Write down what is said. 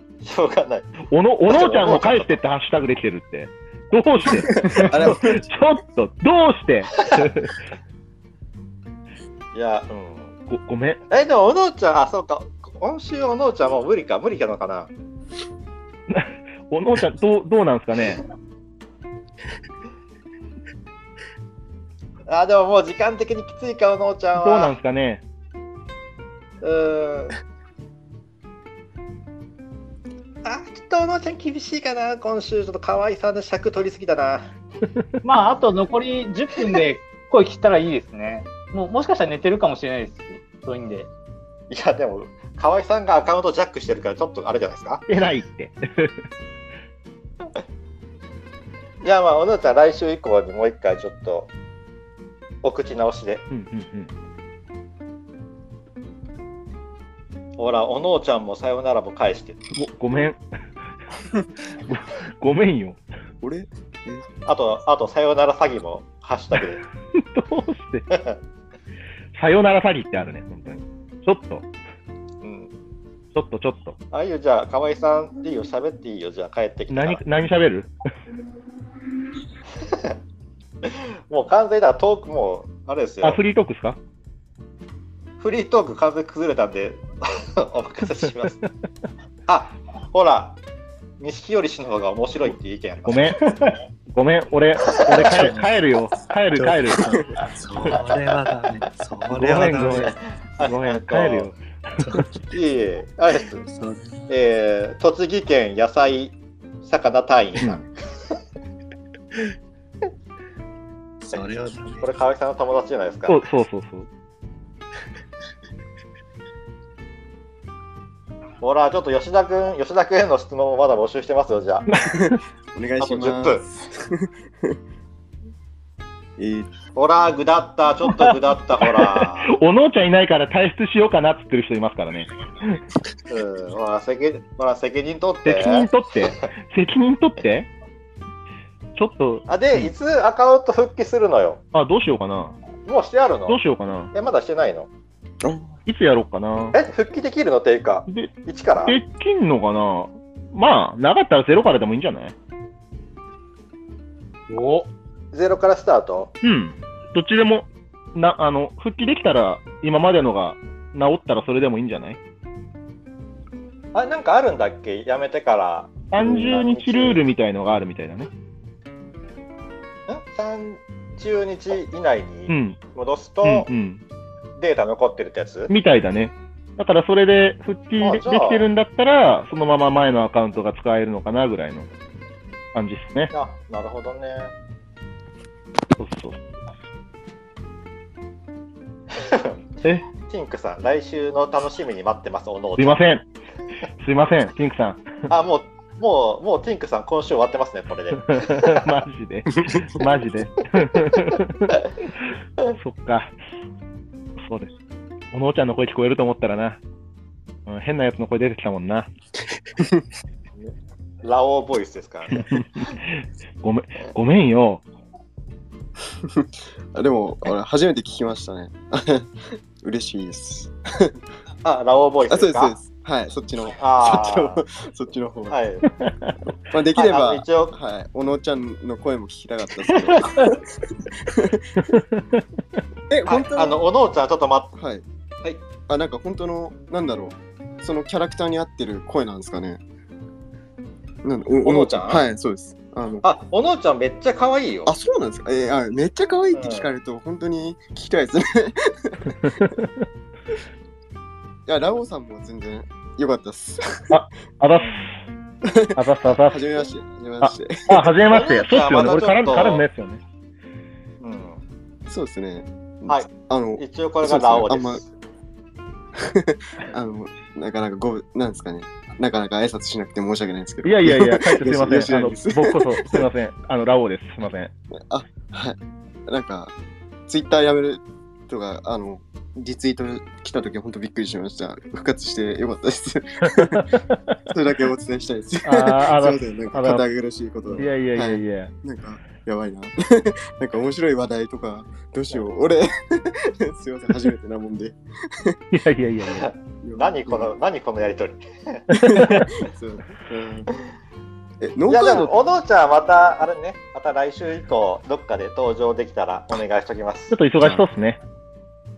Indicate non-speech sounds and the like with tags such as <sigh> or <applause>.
しょうがない。おの、おのおちゃんを返してってハッシュタグできてるって。どうしてあれ、ちょっと、どうしていや、ごごめん。え、でも、おのおちゃん、あ、そうか。今週、おのおちゃんもう無理か、無理かのかな。おのおちゃん、どう、どうなんすかね。あ、でももう時間的にきついか、おのおちゃんは。どうなんすかね。うーん。あ、ちょっとおのおちゃん厳しいかな、今週。ちょっと可愛さで尺取りすぎだな。まあ、あと残り10分で声聞いたらいいですね。もうもしかしたら寝てるかもしれないです。そういうんで。いや、でも、河合さんがアカウントジャックしてるから、ちょっとあれじゃないですか。えらいって。いや、まあ、おのおちゃん、来週以降にもう一回、ちょっと、お口直しで。うんうんうん。ほら、おのおちゃんもさよならも返して。ごごめん。ごごめんよ。俺あと、あと、さよなら詐欺も、ハッシュタグで。どうして。さよなら詐欺ってあるね、本当に。ちょっと、うん。ちょっと、ちょっと。あゆ、じゃあ、河合さん、いいよ、喋っていいよ、じゃあ、帰ってきたら何、何喋るもう完全なトークも、あれですあ、よ。フリートークですかフリートーク完全に崩れたんで、 <laughs> お任せします。 <laughs> あ、ほら、錦織氏の方が面白いっていう意見あります。ごめん。 <laughs> ごめん、俺、俺 <laughs> 帰、帰るよ。帰る、帰る。それはダメ。そごれめはん、ダごメめ。ん。ごめん、帰るよ。いえいえ、あれです。そうえー、栃木県野菜魚隊員さん。それはダメ。これ、河合さんの友達じゃないですか。そうそうそうそう。ほら、ちょっと吉田君、吉田君への質問をまだ募集してますよ、じゃあ。お願いあしとま10す分。。えーほら、ぐだった、ちょっとぐだった、ほ <laughs> ら。おのおちゃんいないから退出しようかなって言ってる人いますからね。うん、ほら、責ほら責任取って責。任取って、責任取って。ちょっと、あで、いつアカウント復帰するのよ。あ、どうしようかな。もうしてあるのどうしようかな。え、まだしてないのいつやろうかな。え、復帰できるのっていうか、で、一からできんのかなまあ、なかったらゼロからでもいいんじゃないおゼロからスタートうん。どっちでも、な、あの、復帰できたら、今までのが治ったらそれでもいいんじゃないあ、なんかあるんだっけやめてから。 ?30 日ルールみたいのがあるみたいだね。ん ?30 日以内うにん。戻すうんと、うん。データ残ってるってやつみたいだね。だからそれで復帰あでじゃあできてるんだったら、そのまま前のアカウントが使えるのかなぐらいの感じですね。あ、なるほどね。そう <laughs> そう。え、ピンクさん、来週の楽しみに待ってます、おのおすいません。すいません、ピンクさん。あ、もう、もう、もう、ティンクさん、今週終わってますね、こ <laughs> れで。マジ <laughs> で。マジ <laughs> で。そっか。そうです。おのおちゃんの声聞こえると思ったらな。うん、変なやつの声出てきたもんな。ラオウボイスですからね。ごめん、ごめんよ。あでも、俺、初めて聞きましたね。 <laughs> 嬉しいです。あ、ラオウボイスあ、でそうですす、そうでかす。はい、そっちの、あそっちーそっちの方。まはい。あ、できれああのば、一応、はい、おのちゃんの声も聞きたかったで <laughs> すけど。え、あ本当あの、おのおちゃん、ちょっと待っははい。い。あ、なんか本当の、なんだろう。そのキャラクターに合ってる声なんですかね。なんおおのちゃんはい、そうです。あの、あ、おのおちゃん、めっちゃ可愛いよ。あ、そうなんですか。えーあ、めっちゃ可愛いって聞かれると、本当に聞きたいで <laughs> すね。いや、ラオウさんも全然良かっ <laughs> たです。あざっ <laughs> す。あざっす、あざっはす。じめまして。はじめまして。あ、はじめまして。そうっすよね。またちょっと俺絡む絡むのやつよね。うん。そうですね。はい。あの、一応、これがラオウです。そうです <laughs> あの、なかなかご、なんですかね。なかなか挨拶しなくて申し訳ないんですけど。いやいや <laughs> いや、帰ってすいまよしせん。あのよしよし僕こそすいません。あの、ラオウです。すいません。はい。 <laughs> なんか、ツイッターやめるとか、あの、リツイート来たとき、本当びっくりしました。復活してよかった <laughs> です。それだけお伝えしたいです。 <laughs> すいあーあまざっ <laughs> せん、なんあから堅苦しいことい。やいやいやいや。なんか、やばいな。 <laughs> なんか面白い話題とか、どうしよう。俺、 <laughs> すいません、初めてなもんで。いやいやいやいや。何こ <laughs> の、何このやりとり。そううんえ、ノいーや、カでードも、おのおちゃん、また、あれね、また来週以降、どっかで登場できたら、お願いしときまちょす <laughs> っ。と忙しそうっすね。